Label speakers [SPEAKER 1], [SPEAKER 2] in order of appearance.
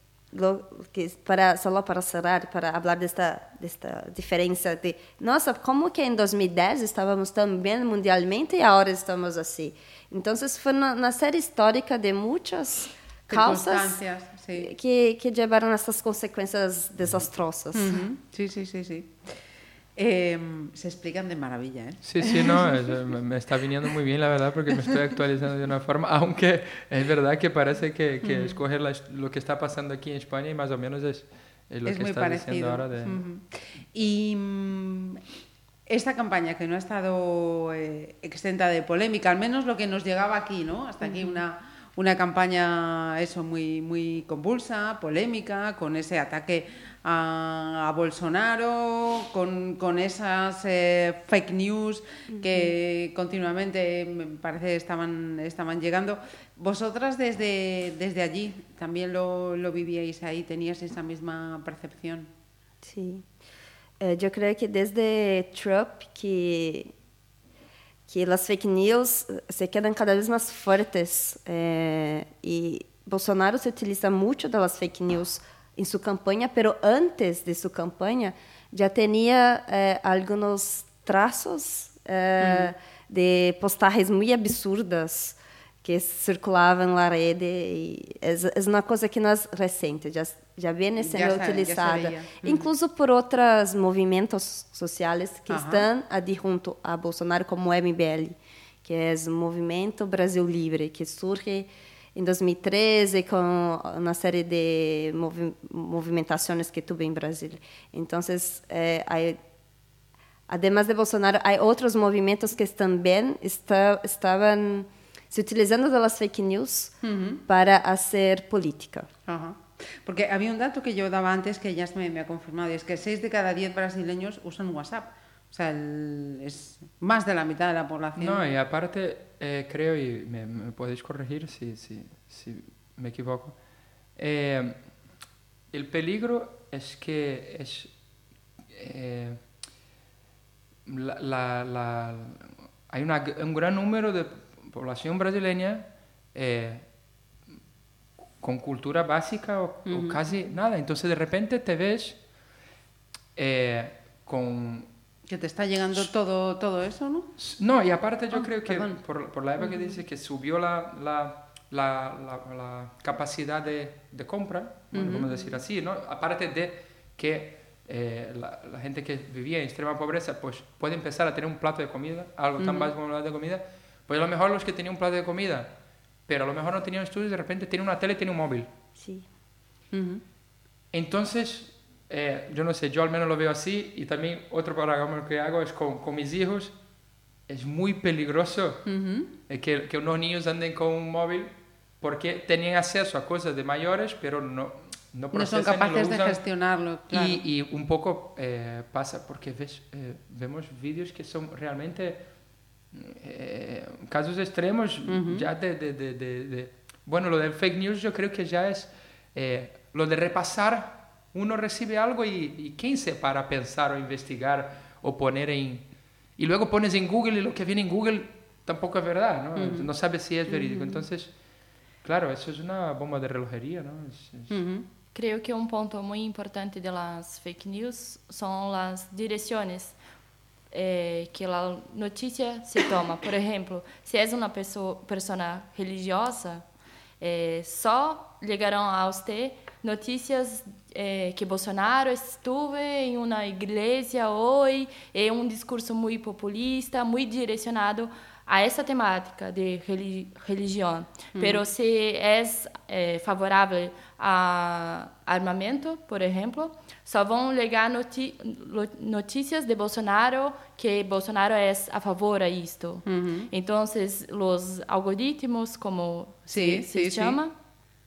[SPEAKER 1] que para só para cerrar para falar desta desta diferença de nossa como que em 2010 estávamos tão bem mundialmente e agora estamos assim então foi uma, uma série histórica de muitas causas
[SPEAKER 2] sí.
[SPEAKER 1] que que levaram a essas consequências desastrosas
[SPEAKER 2] sí sí sí sí Eh, se explican de maravilla, ¿eh?
[SPEAKER 3] Sí, sí, no, me está viniendo muy bien, la verdad, porque me estoy actualizando de una forma, aunque es verdad que parece que, que uh -huh. escoger la, lo que está pasando aquí en España y más o menos es, es lo
[SPEAKER 2] es
[SPEAKER 3] que está
[SPEAKER 2] parecido.
[SPEAKER 3] diciendo ahora. De...
[SPEAKER 2] Uh -huh. Y mm, esta campaña que no ha estado eh, exenta de polémica, al menos lo que nos llegaba aquí, ¿no? Hasta aquí una una campaña eso muy muy convulsa, polémica, con ese ataque a, a Bolsonaro, con, con esas eh, fake news que uh -huh. continuamente me parece estaban, estaban llegando. Vosotras desde, desde allí también lo, lo vivíais ahí, tenías esa misma percepción.
[SPEAKER 1] Sí, eh, yo creo que desde Trump que que as fake news se quedam cada vez mais fortes eh, e Bolsonaro se utiliza muito das fake news em sua campanha, pero antes de sua campanha já tinha eh, alguns traços eh, de postagens muito absurdas que circulavam na rede e é, é uma coisa que nós recente já já vem sendo
[SPEAKER 2] Já
[SPEAKER 1] utilizada,
[SPEAKER 2] já sabia.
[SPEAKER 1] incluso por outros movimentos sociais que
[SPEAKER 2] Aham.
[SPEAKER 1] estão adjunto a Bolsonaro, como o MBL, que é o Movimento Brasil Livre, que surge em 2013 com uma série de movi movimentações que tive em Brasília. Então, eh, hay, además de Bolsonaro, há outros movimentos que também está, estavam se utilizando das fake news uh -huh. para fazer política.
[SPEAKER 2] Uh -huh. Porque había un dato que yo daba antes que ya me, me ha confirmado, y es que 6 de cada 10 brasileños usan WhatsApp. O sea, el, es más de la mitad de la población.
[SPEAKER 3] No, y aparte, eh, creo, y me, me, podéis corregir si, si, si me equivoco, eh, el peligro es que es eh, la, la, la, hay una, un gran número de población brasileña eh, con cultura básica o, uh -huh. o, casi nada. Entonces de repente te ves eh, con
[SPEAKER 2] que te está llegando todo, todo eso, ¿no?
[SPEAKER 3] No, y aparte yo oh, creo que por, por, la época que dice que subió la, la, la, la capacidad de, de compra, uh -huh. vamos a decir así, ¿no? Aparte de que eh, la, gente que vivía en extrema pobreza pues puede empezar a tener un plato de comida, algo tan uh -huh. básico como un plato de comida, pues a lo mejor los que tenían un plato de comida, pero a lo mejor no tenían estudios, de repente tienen una tele y tienen un móvil.
[SPEAKER 1] Sí.
[SPEAKER 2] Uh -huh.
[SPEAKER 3] Entonces, eh, yo no sé, yo al menos lo veo así y también otro programa que hago es con, con mis hijos. Es muy peligroso
[SPEAKER 2] uh -huh.
[SPEAKER 3] eh, que, que, unos niños anden con un móvil porque tienen acceso a cosas de mayores, pero no, no,
[SPEAKER 2] no son capaces de gestionarlo. Claro.
[SPEAKER 3] Y, y, un poco eh, pasa porque ves, eh, vemos vídeos que son realmente eh, casos extremos uh -huh. ya de, de, de, de, Bueno, lo del fake news yo creo que ya es eh, lo de repasar uno recibe algo y, y, ¿quién se para a pensar o investigar o poner en... Y luego pones en Google y lo que viene en Google tampoco es verdad, ¿no? Uh -huh. No sabes si es verídico. Uh -huh. Entonces, claro, eso es una bomba de relojería, ¿no? Es, es...
[SPEAKER 4] Creo que un punto muy importante de las fake news son las direcciones eh, que la noticia se toma. Por ejemplo, si es una pessoa, persona religiosa, eh, só llegarão a usted notícias é, que Bolsonaro estuve em uma igreja hoje, é um discurso muito populista, muito direcionado a essa temática de religião. Hum. Pero se é, é favorável a armamento, por exemplo, só vão ligar notícias de Bolsonaro que Bolsonaro é a favor a isto.
[SPEAKER 2] Uhum.
[SPEAKER 4] Então, os algoritmos, como se, se chama.